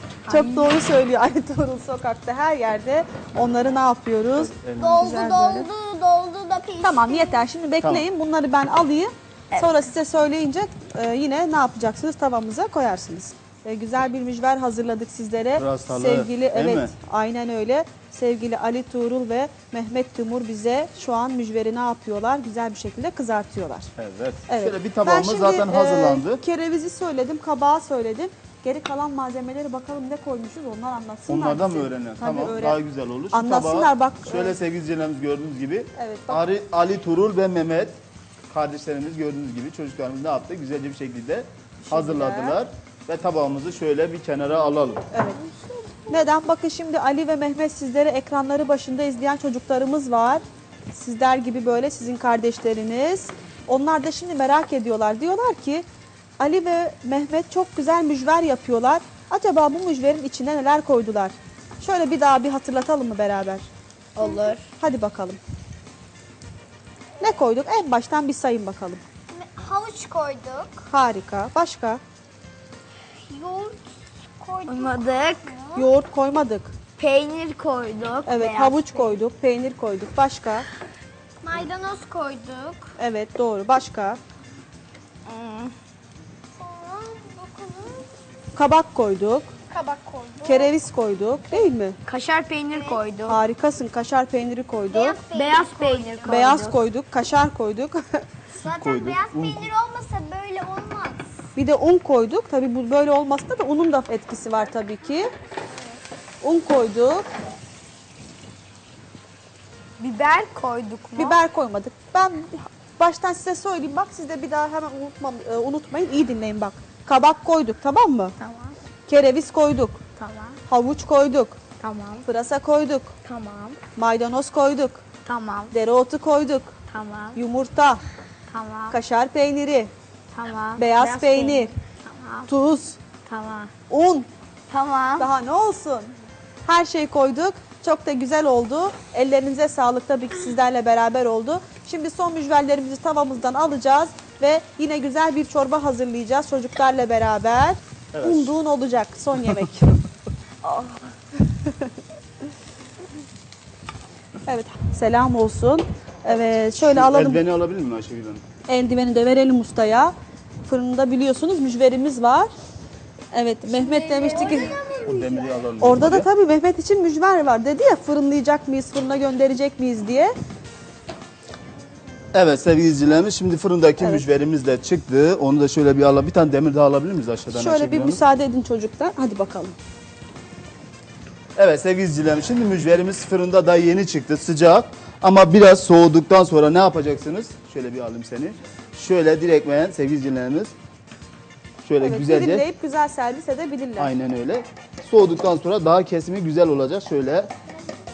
Çok doğru söylüyor Ali Tuğrul sokakta her yerde. Onları ne yapıyoruz? doldu doldu doldu da pişti. Tamam yeter şimdi bekleyin bunları ben alayım. Sonra size söyleyince e, yine ne yapacaksınız tavamıza koyarsınız. E, güzel bir mücver hazırladık sizlere. Pırasalı, Sevgili evet mi? aynen öyle. Sevgili Ali Tuğrul ve Mehmet Timur bize şu an mücveri ne yapıyorlar? Güzel bir şekilde kızartıyorlar. Evet. Evet. Şöyle bir tabağımız şimdi, zaten e, hazırlandı. kerevizi söyledim, kabağı söyledim. Geri kalan malzemeleri bakalım ne koymuşuz onlar anlatsınlar Onlardan bize. mı öğrenelim? Tabii Tamam öğren. daha güzel olur. Şu Anlatsınlar tabağı bak. Şöyle e, sevgili izleyicilerimiz gördüğünüz gibi Evet, bak. Ali, Ali Turul ve Mehmet kardeşlerimiz gördüğünüz gibi çocuklarımız ne yaptı? Güzelce bir şekilde hazırladılar. Ve tabağımızı şöyle bir kenara alalım. Evet. Neden? Bakın şimdi Ali ve Mehmet sizleri ekranları başında izleyen çocuklarımız var. Sizler gibi böyle sizin kardeşleriniz. Onlar da şimdi merak ediyorlar. Diyorlar ki Ali ve Mehmet çok güzel mücver yapıyorlar. Acaba bu mücverin içine neler koydular? Şöyle bir daha bir hatırlatalım mı beraber? Olur. Hadi bakalım. Ne koyduk? En baştan bir sayın bakalım. Havuç koyduk. Harika. Başka? Yoğurt koyduk. Koymadık. Yoğurt koymadık. Peynir koyduk. Evet, beyaz havuç peynir. koyduk, peynir koyduk. Başka? Maydanoz koyduk. Evet, doğru. Başka? Bakalım. Kabak koyduk, Kabak koyduk. kereviz koyduk, değil mi? Kaşar peynir koyduk. Harikasın. Kaşar peyniri koyduk. Beyaz peynir. Beyaz peynir koyduk. Beyaz koyduk, kaşar koyduk. Zaten koyduk. beyaz Un. peynir olmasa böyle olmaz. bir de un koyduk. Tabii bu böyle olmasında da unun da etkisi var tabii ki. Un koyduk. Biber koyduk mu? Biber koymadık. Ben baştan size söyleyeyim. Bak siz de bir daha hemen unutma, e, unutmayın. İyi dinleyin bak. Kabak koyduk tamam mı? Tamam. Kereviz koyduk. Tamam. Havuç koyduk. Tamam. Pırasa koyduk. Tamam. Maydanoz koyduk. Tamam. Dereotu koyduk. Tamam. Yumurta. Tamam. Kaşar peyniri. Tamam. Beyaz, peynir. Tamam. Tuz. Tamam. Un. Tamam. Daha ne olsun? Her şeyi koyduk. Çok da güzel oldu. Ellerinize sağlık tabii ki sizlerle beraber oldu. Şimdi son mücverlerimizi tavamızdan alacağız ve yine güzel bir çorba hazırlayacağız çocuklarla beraber. Umduğun olacak son yemek. evet, selam olsun. Evet, şöyle alalım. Eldiveni alabilir miyim Ayşegül Hanım? Eldiveni de verelim ustaya. Fırında biliyorsunuz mücverimiz var. Evet, Mehmet demişti ki O demiri alalım. Orada da tabii Mehmet için mücver var dedi ya fırınlayacak mıyız, fırına gönderecek miyiz diye. Evet sevgili izleyicilerimiz şimdi fırındaki Evet. mücverimiz de çıktı. Onu da şöyle bir alalım. Bir tane demir daha alabilir miyiz aşağıdan Şöyle Ayşegül bir Hanım? müsaade edin çocuklar. Hadi bakalım. Evet sevgili izleyicilerimiz şimdi mücverimiz fırında daha yeni çıktı sıcak. Ama biraz soğuduktan sonra ne yapacaksınız? Şöyle bir alayım seni. Şöyle direktmen sevgili izleyicilerimiz. Şöyle Evet, güzelce. dilimleyip güzel servis edebilirler. Aynen öyle. Soğuduktan sonra daha kesimi güzel olacak. Şöyle